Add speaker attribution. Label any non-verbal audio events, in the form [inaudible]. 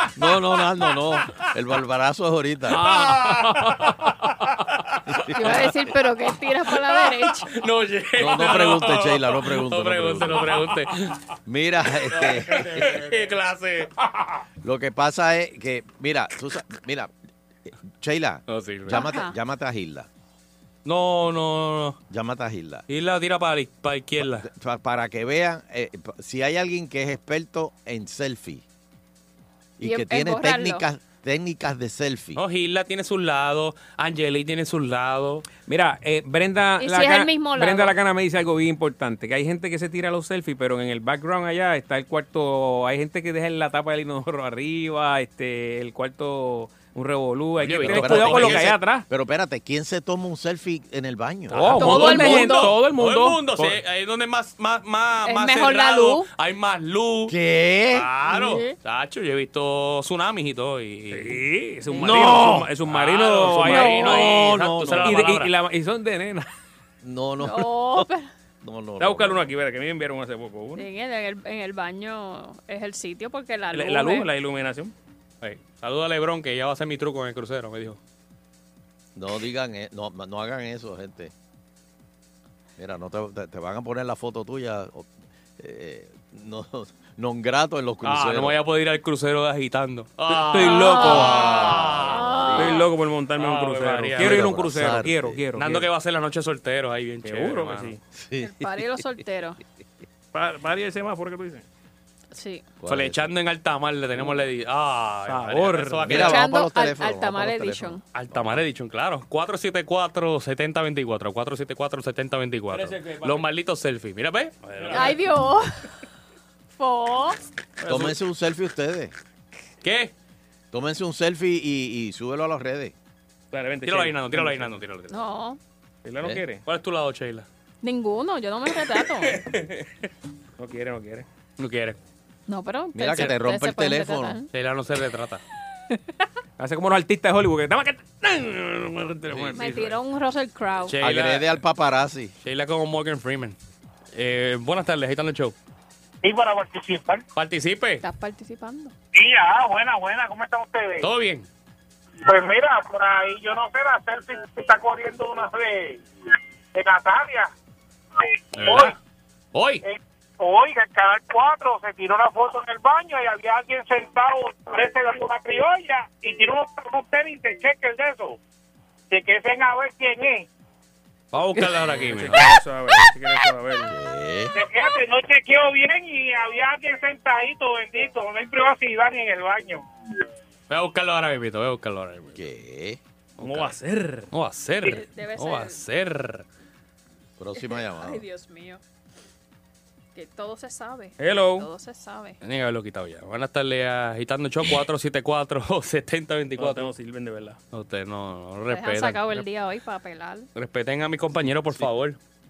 Speaker 1: No, no, Nando, no. El barbarazo es ahorita.
Speaker 2: Ah.
Speaker 3: Yo iba a decir, pero ¿qué tiras para
Speaker 2: [laughs]
Speaker 3: la derecha?
Speaker 2: No,
Speaker 1: [laughs] No, no pregunte, Sheila, no pregunte.
Speaker 2: No pregunte, no pregunte.
Speaker 1: Mira,
Speaker 2: [laughs]
Speaker 1: este,
Speaker 2: ¿Qué
Speaker 1: [laughs]
Speaker 2: clase?
Speaker 1: lo que pasa es que, mira, tú sa- mira, eh, Sheila,
Speaker 2: No sirve.
Speaker 1: llámate,
Speaker 2: Ajá.
Speaker 1: llámate a Gilda.
Speaker 2: No, no, no.
Speaker 1: Llámate a Gilda.
Speaker 2: Y la tira para la, iz- para la izquierda.
Speaker 1: Pa- para que vean, eh, pa- si hay alguien que es experto en selfie y,
Speaker 2: Y en-
Speaker 1: que
Speaker 2: en
Speaker 1: tiene
Speaker 2: borrarlo.
Speaker 1: técnicas, técnicas de selfie.
Speaker 2: No, Gilda tiene sus lados, Angeli tiene sus lados.
Speaker 4: Mira, eh, Brenda,
Speaker 3: ¿Y
Speaker 4: la
Speaker 3: si es
Speaker 4: Cana-
Speaker 3: el mismo lado?
Speaker 4: Brenda Lacana me dice algo bien importante, que hay gente que se tira los selfies, pero en el background allá está el cuarto, hay gente que deja la tapa del inodoro arriba, este, el cuarto, un revolú, hay que
Speaker 1: Oye,
Speaker 4: tener
Speaker 1: pero
Speaker 4: cuidado
Speaker 1: espérate,
Speaker 4: con lo que
Speaker 1: ¿quién
Speaker 4: hay
Speaker 1: se-
Speaker 4: atrás.
Speaker 1: Pero espérate, ¿quién se toma un selfie en el baño?
Speaker 2: Ah,
Speaker 4: Oh, todo el mundo, todo el mundo.
Speaker 2: Todo el mundo.
Speaker 4: Por-
Speaker 2: sí, ahí es donde más, más, más,
Speaker 3: Es
Speaker 2: más
Speaker 3: mejor la
Speaker 2: cerrado,
Speaker 3: luz.
Speaker 2: Hay más luz.
Speaker 1: ¿Qué?
Speaker 2: Claro.
Speaker 3: Sí.
Speaker 2: Tacho, yo he visto tsunamis y todo. Y, sí,
Speaker 4: es un marino, es un marino,
Speaker 2: Claro,
Speaker 4: ahí.
Speaker 2: submarino, ahí, exacto, esa era la
Speaker 4: Y de- y-
Speaker 2: palabra.
Speaker 4: y la- y son de nena.
Speaker 1: No,
Speaker 4: [laughs]
Speaker 1: no.
Speaker 3: No, pero...
Speaker 1: No, no.
Speaker 4: Voy a buscar uno aquí, espérate, que me enviaron hace poco uno.
Speaker 3: Sí, En el, en el baño es el sitio porque la
Speaker 4: La,
Speaker 3: luz.
Speaker 4: la luz,
Speaker 3: es-
Speaker 4: la iluminación.
Speaker 2: Ey, saluda a Lebron, que ya va a hacer mi truco en el crucero, me dijo.
Speaker 1: No digan, e- no, no hagan eso, gente. Mira, no te, te- te van a poner la foto tuya o- eh, no, [laughs] non grato en los
Speaker 2: Ah,
Speaker 1: cruceros.
Speaker 2: no voy a poder ir al crucero de agitando. Ah.
Speaker 4: Estoy loco.
Speaker 2: Ah.
Speaker 4: Estoy loco por montarme en un
Speaker 2: Ave
Speaker 4: crucero.
Speaker 2: María.
Speaker 4: Quiero ir a un
Speaker 2: Abrazarte.
Speaker 4: crucero, quiero, quiero.
Speaker 2: Nando que
Speaker 4: quiero.
Speaker 2: va a ser la noche soltero ahí bien
Speaker 4: Seguro
Speaker 2: chévere,
Speaker 4: que
Speaker 2: mano.
Speaker 3: [laughs]
Speaker 1: El
Speaker 3: Para
Speaker 4: [laughs]
Speaker 3: ir los solteros.
Speaker 4: Pa- Para el semáforo que tú dices.
Speaker 3: Sí.
Speaker 2: Flechando en Altamar le tenemos la edición. Ah,
Speaker 4: Sabor. Mira,
Speaker 3: vamos para los Al- teléfonos, Altamar vamos para los Edition. teléfonos.
Speaker 2: Altamar Edition, claro. 474-7024. 474-7024.
Speaker 3: Parece que-
Speaker 2: Los malditos selfies. Mira, ve.
Speaker 3: Ay, Dios.
Speaker 5: Fox.
Speaker 1: Tómense un selfie ustedes.
Speaker 2: ¿Qué?
Speaker 1: Tómense un selfie y, y súbelo a las redes.
Speaker 2: Tíralo ahí, Nando, tíralo ahí, Nando, tíralo. tíralo.
Speaker 3: No,
Speaker 2: ¿Sheila no
Speaker 1: ¿Eh?
Speaker 2: quiere? ¿Cuál es tu lado, Sheila?
Speaker 3: ninguno. Yo no me retrato.
Speaker 4: [laughs]
Speaker 2: No quiere, no quiere. No quiere.
Speaker 3: No, pero.
Speaker 2: Mira
Speaker 3: ustedes se-
Speaker 2: que te rompe
Speaker 3: ustedes se
Speaker 2: el
Speaker 3: pueden
Speaker 2: teléfono.
Speaker 3: retratar.
Speaker 2: Sheila no
Speaker 3: [laughs]
Speaker 2: se retrata.
Speaker 4: Hace como los artistas de Hollywood. Que, "Dame que-
Speaker 3: Me tiró un Russell Crowe.
Speaker 1: Agrede al paparazzi.
Speaker 2: Sheila como Morgan Freeman. Eh, buenas tardes, ahí está el show.
Speaker 6: Y para participar.
Speaker 2: Participe.
Speaker 3: Estás participando.
Speaker 6: Tía, ah, buena, buena, ¿cómo están ustedes?
Speaker 2: ¿Todo bien?
Speaker 6: Pues mira, por ahí yo no sé, la selfie que está corriendo una de, de Natalia.
Speaker 2: verdad? Hoy.
Speaker 6: Eh, hoy, que el canal 4 se tiró una foto en el baño y había alguien sentado frente de una criolla y tiró unos, unos tenis de cheque de eso. De que ven a ver quién es.
Speaker 2: Vamos a buscarla ahora aquí, mira.
Speaker 6: Que Fíjate, no chequeó bien y había alguien sentadito, bendito. No hay privacidad ni en el baño.
Speaker 2: Voy a buscarlo ahora mismo, voy a buscarlo ahora mismo. ¿Qué? ¿Cómo va a ser? ¿Cómo va a ser?
Speaker 3: Debe
Speaker 2: ¿Cómo va a ser?
Speaker 1: Próxima llamada.
Speaker 3: Ay, Dios mío. Que todo se sabe.
Speaker 2: Hello.
Speaker 3: Todo se sabe.
Speaker 2: Tenía que haberlo quitado ya. Van a estarle agitando show [laughs] 474-7024.
Speaker 4: No, no sirven de verdad.
Speaker 2: Ustedes no, no
Speaker 3: Ustedes han
Speaker 2: respetan.
Speaker 3: sacado el día hoy para pelar.
Speaker 2: Respeten a mis compañeros, por favor.